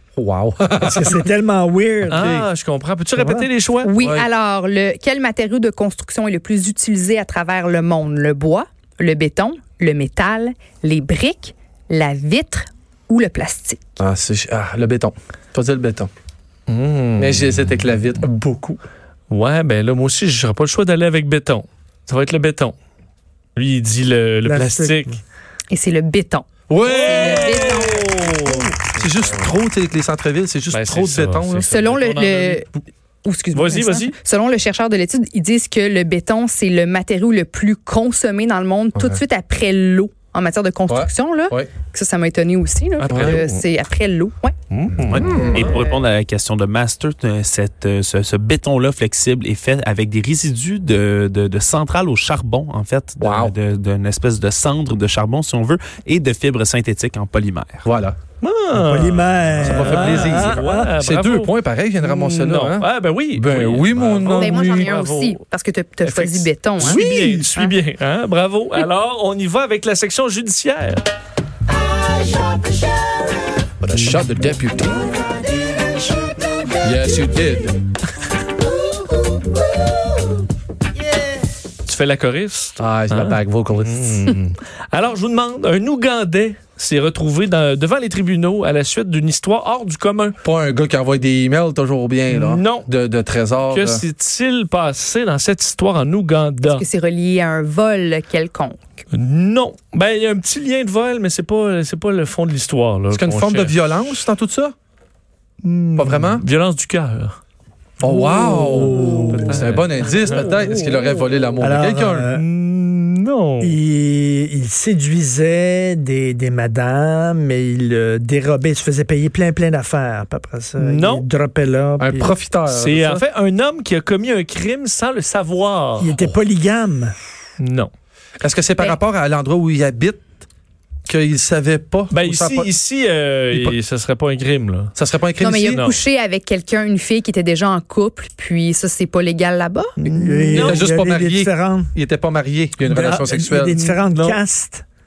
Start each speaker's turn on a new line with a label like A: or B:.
A: Wow.
B: Parce que c'est tellement weird.
C: Ah, je comprends. Peux-tu répéter les choix?
D: Oui,
A: Ouais.
D: alors, le, quel matériau de construction est le plus utilisé à travers le monde? Le bois, le béton, le métal, les briques, la vitre ou le plastique?
A: Ah, c'est- ah, le béton. Pas dire le béton.
C: Hmm.
A: Mais j'hésite avec la vitre. Beaucoup.
C: Ouais, ben là, moi aussi, je n'aurai pas le choix d'aller avec béton. Ça va être le béton. Lui, il dit le, le
B: Plastique.
C: plastique.
D: Et c'est le béton.
A: Ouais!
D: Le béton.
A: C'est juste trop, t'es avec les centres-villes, c'est juste
C: Ben,
A: trop de
C: c'est ça,
A: béton.
C: c'est
A: là.
C: ça.
D: Selon le,
C: Béton dans
D: le-
C: le-
D: ou excuse-moi,
C: Vas-y,
D: Vincent.
C: vas-y.
D: Selon le chercheur de l'étude, ils disent que le béton, c'est le matériau le plus consommé dans le monde tout de suite après l'eau en matière de construction. Là.
A: Ouais.
D: Ça, ça m'a étonné aussi. Là,
C: Après
D: Euh,
C: l'eau.
D: c'est après l'eau. Ouais.
E: Ouais.
A: Hmm.
E: Et pour répondre à la question de Master, euh, cette, euh, ce, ce béton-là flexible est fait avec des résidus de, de, de centrales au charbon, en fait, de-
A: Wow.
E: de- d'une espèce de cendre de charbon, si on veut, et de fibres synthétiques en polymère.
A: Voilà.
C: Ah,
B: Polymère.
A: Ça m'a fait plaisir.
C: ouais,
A: c'est
C: Ah, bravo.
A: deux points pareil, je viens de ramasser là.
C: Non.
A: hein.
C: Ah, ben oui.
A: Ben oui, mon
C: bravo.
A: homme.
D: Ben, moi, j'en ai
C: oui,
D: un
C: bravo.
D: aussi parce que tu as choisi béton.
C: Tu
D: hein.
C: suis bien, tu suis
D: Hein?
C: bien. hein? Bravo. Alors, on y va avec la section judiciaire.
A: But I shot the deputy. Yes, you did.
C: Tu fais la choriste.
A: Ah, c'est ma back vocalist.
C: Alors, je vous demande, un Ougandais s'est retrouvé dans- devant les tribunaux à la suite d'une histoire hors du commun.
A: Pas un gars qui envoie des emails toujours bien, là.
C: Non.
A: De, de trésors.
C: Que
A: là.
C: s'est-il passé dans cette histoire en Ouganda?
D: Que c'est relié à un vol quelconque.
C: Non. Ben, il y a un petit lien de vol, mais c'est pas, c'est pas le fond de l'histoire. là,
A: Est-ce qu'il y a
C: qu'on
A: une forme de Hein?
C: cherche.
A: violence dans tout ça? Pas vraiment?
C: Violence du cœur.
A: Oh, wow! C'est un bon indice, peut-être. Est-ce qu'il aurait volé l'amour de
B: Alors,
A: ben, quelqu'un?
B: euh,
C: Non.
B: Il, il séduisait des, des madames, mais il euh, dérobait, il se faisait payer plein, plein d'affaires. Puis après ça,
C: Non.
B: il dropait là.
A: un
B: puis
A: profiteur.
C: C'est euh,
A: ça?
C: en fait un homme qui a commis un crime sans le savoir.
B: Il était polygame.
C: Non.
A: Est-ce que c'est par
D: Ben-
A: rapport à l'endroit où il habite qu'il savait pas?
C: Ben
A: ou ça a
C: ici,
A: pas-
C: ici euh,
A: Il est pas-
C: il- ce serait pas un crime. Là.
A: Ça serait pas un crime
D: non, mais
A: ici?
D: il a
C: Non.
D: couché avec quelqu'un, une fille qui était déjà en couple, puis ça, c'est pas légal là-bas.
B: Il, il-
C: Non.
B: il
A: Il était juste
B: y
A: pas
B: avait des
A: marié.
B: différentes-
A: Il était pas marié. Il y a une
B: des-
A: relation
B: il y a
A: sexuelle.
B: des différentes
C: Non.
B: castes.